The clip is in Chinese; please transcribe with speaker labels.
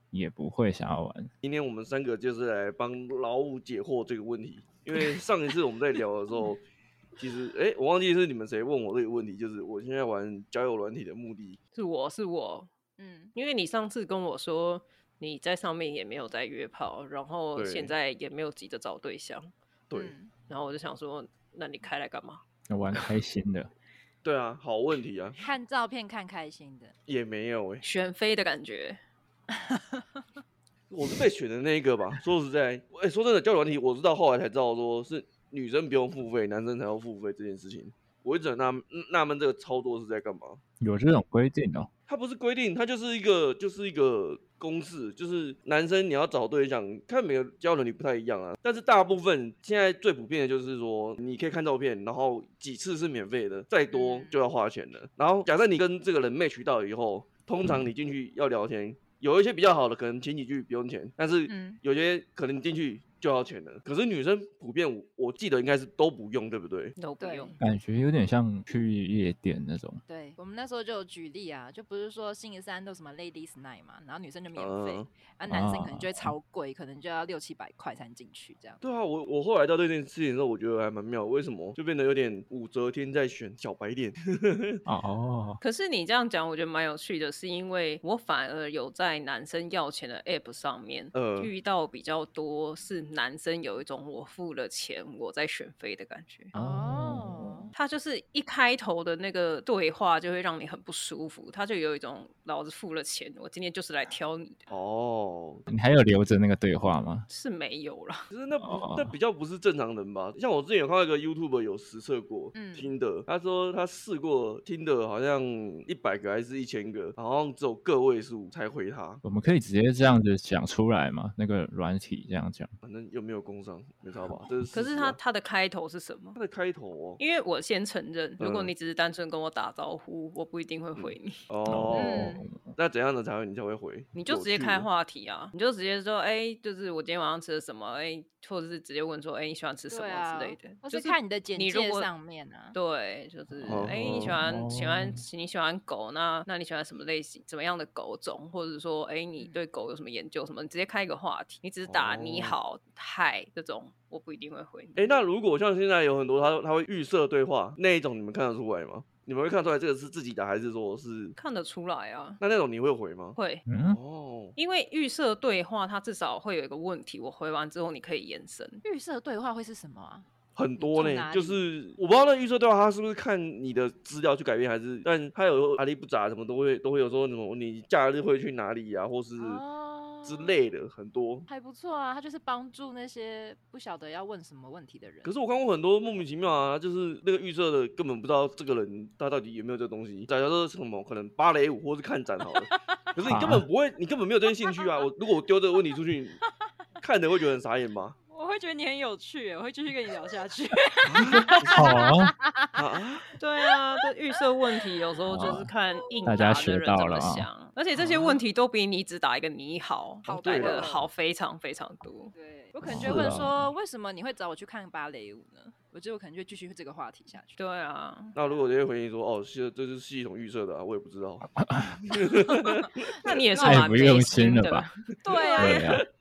Speaker 1: 也不会想要玩。
Speaker 2: 今天我们三个就是来帮老五解惑这个问题，因为上一次我们在聊的时候，其实哎、我忘记是你们谁问我这个问题，就是我现在玩交友软体的目的，
Speaker 3: 是我是我，
Speaker 4: 嗯，
Speaker 3: 因为你上次跟我说你在上面也没有在约炮，然后
Speaker 2: 对
Speaker 3: 现在也没有急着找对象，
Speaker 2: 对、
Speaker 4: 嗯
Speaker 3: 然后我就想说，那你开来干嘛？
Speaker 1: 要玩开心的，
Speaker 2: 对啊，好问题啊，
Speaker 4: 看照片看开心的，
Speaker 2: 也没有哎、
Speaker 3: 选妃的感觉。
Speaker 2: 我是被选的那一个吧。说实在，哎、说真的，交友软体我是到后来才知道，说是女生不用付费，男生才要付费这件事情。我一直很纳嗯纳闷这个操作是在干嘛。
Speaker 1: 有这种规定哦。
Speaker 2: 它不是规定，它就是一个就是一个公式，就是男生你要找对象，看每个交友能力不太一样啊。但是大部分现在最普遍的就是说，你可以看照片，然后几次是免费的，再多就要花钱的。然后假设你跟这个人 match 到以后，通常你进去要聊天，有一些比较好的可能前几句不用钱，但是
Speaker 4: 嗯
Speaker 2: 有些可能进去就要钱的。可是女生普遍我我记得应该是都不用，对不对？
Speaker 3: 都不
Speaker 4: 对
Speaker 3: 用。
Speaker 1: 感觉有点像去夜店那种，
Speaker 4: 对我们那时候就有举例啊，就不是说星期三都什么 Ladies Night 嘛，然后女生就免费，
Speaker 2: 嗯
Speaker 4: 啊男生可能就会超贵，可能就要六七百块才能进去这样。
Speaker 2: 对啊，我我后来到这件事情之后，我觉得还蛮妙，为什么就变得有点武则天在选小白脸？
Speaker 1: 哦，
Speaker 3: 可是你这样讲，我觉得蛮有趣的，是因为我反而有在男生要钱的 app 上面、
Speaker 2: 呃
Speaker 3: 遇到比较多是男生有一种我付了钱我在选妃的感觉。
Speaker 1: 哦，
Speaker 3: 他就是一开头的那个对话就会让你很不舒服，他就有一种老子付了钱，我今天就是来挑你的，
Speaker 2: 哦，
Speaker 1: 你还有留着那个对话吗？
Speaker 3: 是没有啦。
Speaker 2: 其实那不、
Speaker 1: 哦
Speaker 2: 那比较不是正常人吧？像我之前有看到一个 YouTube 有实测过
Speaker 4: 嗯
Speaker 2: 听的，他说他试过听的，好像一百个还是一千个，好像只有个位数才回他，
Speaker 1: 我们可以直接这样子讲出来吗？那个软体这样讲，
Speaker 2: 反正又没有工伤，没差吧？这是
Speaker 3: 可
Speaker 2: 事实
Speaker 3: 是他
Speaker 2: 啊
Speaker 3: 他的开头是什么
Speaker 2: 他？的开头哦，
Speaker 3: 因为我先承认，如果
Speaker 2: 嗯
Speaker 3: 你只是单纯跟我打招呼，我不一定会回你，
Speaker 2: 哦，
Speaker 4: 嗯
Speaker 2: 那怎样的才会你才会回？
Speaker 3: 你就
Speaker 2: 有
Speaker 3: 直接
Speaker 2: 趣
Speaker 3: 开
Speaker 2: 的。
Speaker 3: 话题啊，你就直接说，哎、就是我今天晚上吃了什么，哎、或者是直接问说，哎、你喜欢吃什
Speaker 4: 对啊
Speaker 3: 么之类的，
Speaker 4: 或
Speaker 3: 就是
Speaker 4: 看你的简
Speaker 3: 你如
Speaker 4: 介
Speaker 3: 果
Speaker 4: 上面啊。
Speaker 3: 对，就是哎、
Speaker 2: 哦
Speaker 3: 你喜欢、喜欢
Speaker 1: 哦
Speaker 3: 你喜欢狗，那那你喜欢什么类型、怎么样的狗种，或者说哎、你
Speaker 4: 嗯
Speaker 3: 对狗有什么研究什么？你直接开一个话题，你只是打你
Speaker 2: 哦
Speaker 3: 好、嗨这种，我不一定会回你。
Speaker 2: 哎、那如果像现在有很多他他会预设对话那一种，你们看得出来吗？你们会看出来这个是自己的还是说是？
Speaker 3: 看得出来啊，
Speaker 2: 那那种你会回吗？
Speaker 3: 会。
Speaker 1: 嗯，
Speaker 2: 哦，
Speaker 3: 因为预设对话，它至少会有一个问题，我回完之后你可以延伸。
Speaker 4: 预设对话会是什么啊？
Speaker 2: 很多
Speaker 4: 住
Speaker 2: 呢，
Speaker 4: 哪
Speaker 2: 就
Speaker 4: 里
Speaker 2: 是我不知道那预设对话，他是不是看你的资料去改变，还是但他有时候阿里不杂什么都会都会有说什么你假日会去哪里啊，或是
Speaker 4: 哦
Speaker 2: 之类的很多。
Speaker 4: 还不错啊，他就是帮助那些不晓得要问什么问题的人。
Speaker 2: 可是我看过很多莫名其妙啊，就是那个预设的根本不知道这个人他到底有没有这个东西。假如说是什么可能芭蕾舞或是看展好 了，可是你根本不会，你根本没有这些兴趣啊。我如果我丢这个问题出去， 你看的会觉得很傻眼 吧？
Speaker 4: 我会觉得你很有趣耶，我会继续跟你聊下去。
Speaker 1: 好啊，
Speaker 2: 啊，
Speaker 3: 对啊，这预设问题有时候就是
Speaker 1: 啊
Speaker 3: 看应
Speaker 1: 大
Speaker 3: 答
Speaker 1: 家
Speaker 3: 的
Speaker 1: 学
Speaker 3: 人
Speaker 1: 到
Speaker 3: 怎
Speaker 1: 了
Speaker 3: 么
Speaker 1: 啊
Speaker 3: 想，而且这些问题都比你只打一个你好
Speaker 4: 好
Speaker 3: 来
Speaker 2: 对
Speaker 3: 的
Speaker 2: 了
Speaker 3: 好非常非常多。
Speaker 4: 对我可能就
Speaker 1: 哦
Speaker 4: 会问
Speaker 1: 是啊
Speaker 4: 说，为什么你会找我去看芭蕾舞呢？我觉得我可能就继续这个话题下去。
Speaker 3: 对啊，
Speaker 2: 那如果直接回应说哦，是这是系统预设的、啊，我也不知道。
Speaker 3: 那你也是
Speaker 1: 太
Speaker 3: 蛮
Speaker 1: 不
Speaker 3: 悲
Speaker 1: 用
Speaker 3: 心
Speaker 1: 心了
Speaker 3: 的
Speaker 1: 吧？
Speaker 4: 对
Speaker 1: 对
Speaker 4: 啊，
Speaker 1: 啊，